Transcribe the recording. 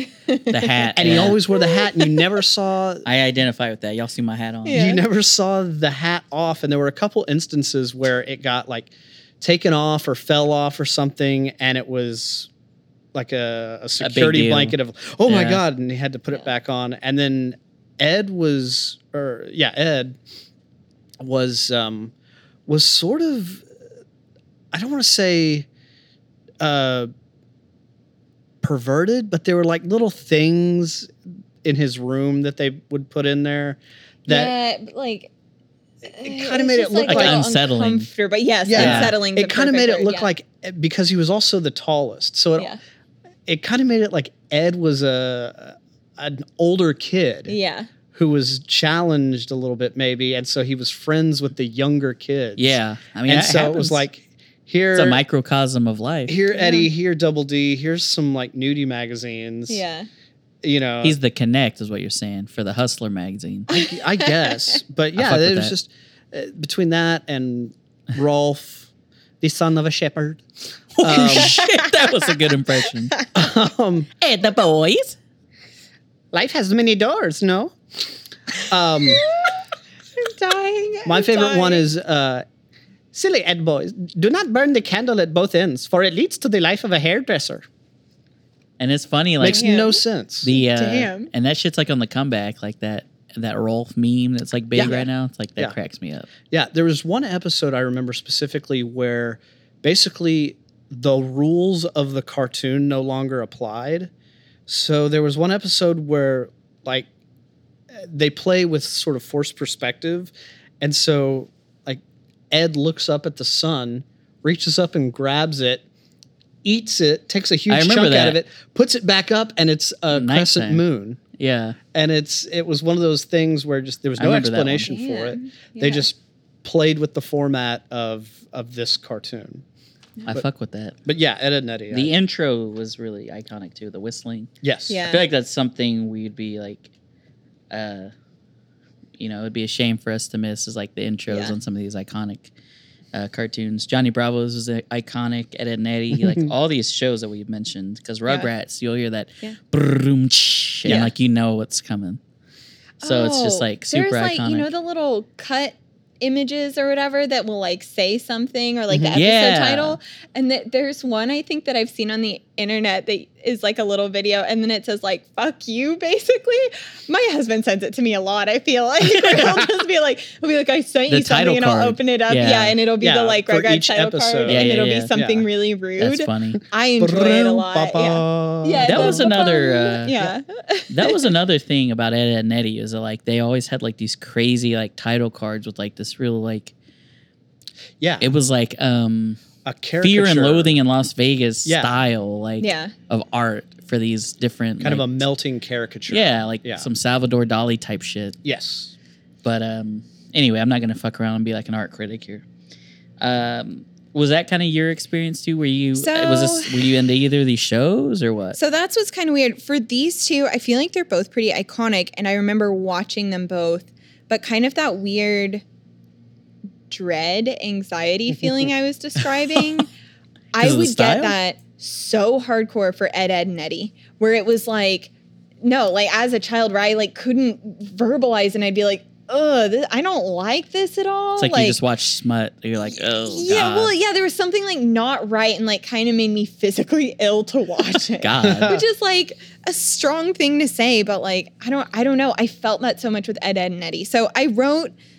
the hat. and he yeah. always wore the hat, and you never saw. I identify with that. Y'all see my hat on. Yeah. You never saw the hat off, and there were a couple instances where it got like taken off or fell off or something, and it was like a, a security deal. blanket of oh my Yeah. god, and he had to put it back on. And then Ed was, or yeah, Ed was um, was sort of I don't want to say uh, perverted, but there were like little things in his room that they would put in there that. yeah, but, like it kinda made it look like unsettling. But yes, Yeah. unsettling. it kind of made it look like eh, because he was also the tallest so it, yeah, it kind of made it like ed was a an older kid yeah, who was challenged a little bit maybe and so he was friends with the younger kids Yeah. I mean, and that so it happens. was like here it's a microcosm of life. here Yeah. eddie here double d here's some like nudie magazines yeah. you know He's the connect, is what you're saying, for the Hustler magazine. I, I guess but yeah fuck with it was that. just uh, between that and rolf the son of a shepherd Holy shit, Um, that was a good impression. um Hey, the boys. life has many doors no um I'm dying. My I'm favorite one dying. is uh, Silly Ed Boys, do not burn the candle at both ends, for it leads to the life of a hairdresser. And it's funny, like Makes no Damn. sense. the uh, Damn. and that shit's like on the comeback, like that that Rolf meme that's like big Yeah. right now. It's like that Yeah. cracks me up. yeah, there was one episode I remember specifically where basically the rules of the cartoon no longer applied. So there was one episode where, like, they play with sort of forced perspective. And so, like, Ed looks up at the sun, reaches up and grabs it, eats it, takes a I huge remember chunk out of that. it, puts it back up, and it's a crescent Nighttime. moon. Yeah, And it's it was one of those things where just there was I no remember that one. explanation for it. Man, They yeah. just played with the format of of this cartoon. I fuck with that. But yeah, Ed and Eddie. The I, intro was really iconic too. The whistling. yes. Yeah. I feel like that's something we'd be like, uh, you know, it'd be a shame for us to miss is like the intros Yeah. on some of these iconic uh, cartoons. Johnny Bravo's was i- iconic. Ed, Ed and Eddie, like all these shows that we've mentioned. Because Yeah. Rugrats, you'll hear that, Yeah. brrrrum, tsh, and Yeah. like you know what's coming. So it's just Oh, like super there's like iconic. you know the little cut images or whatever that will like say something or like the Mhm. episode Mm-hmm. Yeah. title and th- there's one i think that i've seen on the internet that is like a little video and then it says like fuck you basically my husband sends it to me a lot i feel like he'll just be like he'll be like i sent The you title something and i'll card. open it up Yeah. yeah, and it'll be Yeah, the like for Rugrats each title episode. card Yeah, and yeah, it'll yeah. be something Yeah. really that's rude funny. i enjoy it a lot yeah. Yeah, That the- was another, uh, yeah that was another thing about Ed, Ed and Eddie is that like they always had like these crazy like title cards with like this real like Yeah. it was like um a fear and caricature, loathing in Las Vegas Yeah. style like yeah of art for these different Kind of like, a melting caricature. yeah like Yeah. some Salvador Dali type shit. Yes. But um anyway, I'm not gonna fuck around and be like an art critic here. Um was that kind of your experience too? Were you So- was this were you into either of these shows or what? So that's what's kind of weird. For these two, I feel like they're both pretty iconic, and I remember watching them both, but kind of that weird dread, anxiety feeling I was describing. of I the would style? get that so hardcore for Ed, Ed, and Eddie, where it was like, no, like as a child, where I like couldn't verbalize, and I'd be like, oh, this, I don't like this at all. It's like, you just watch smut. and You're like, oh, yeah, God. well, yeah, there was something like not right and like kind of made me physically ill to watch it. God. Which is like a strong thing to say, but like I don't I don't know. I felt that so much with Ed, Ed and Eddie. So I wrote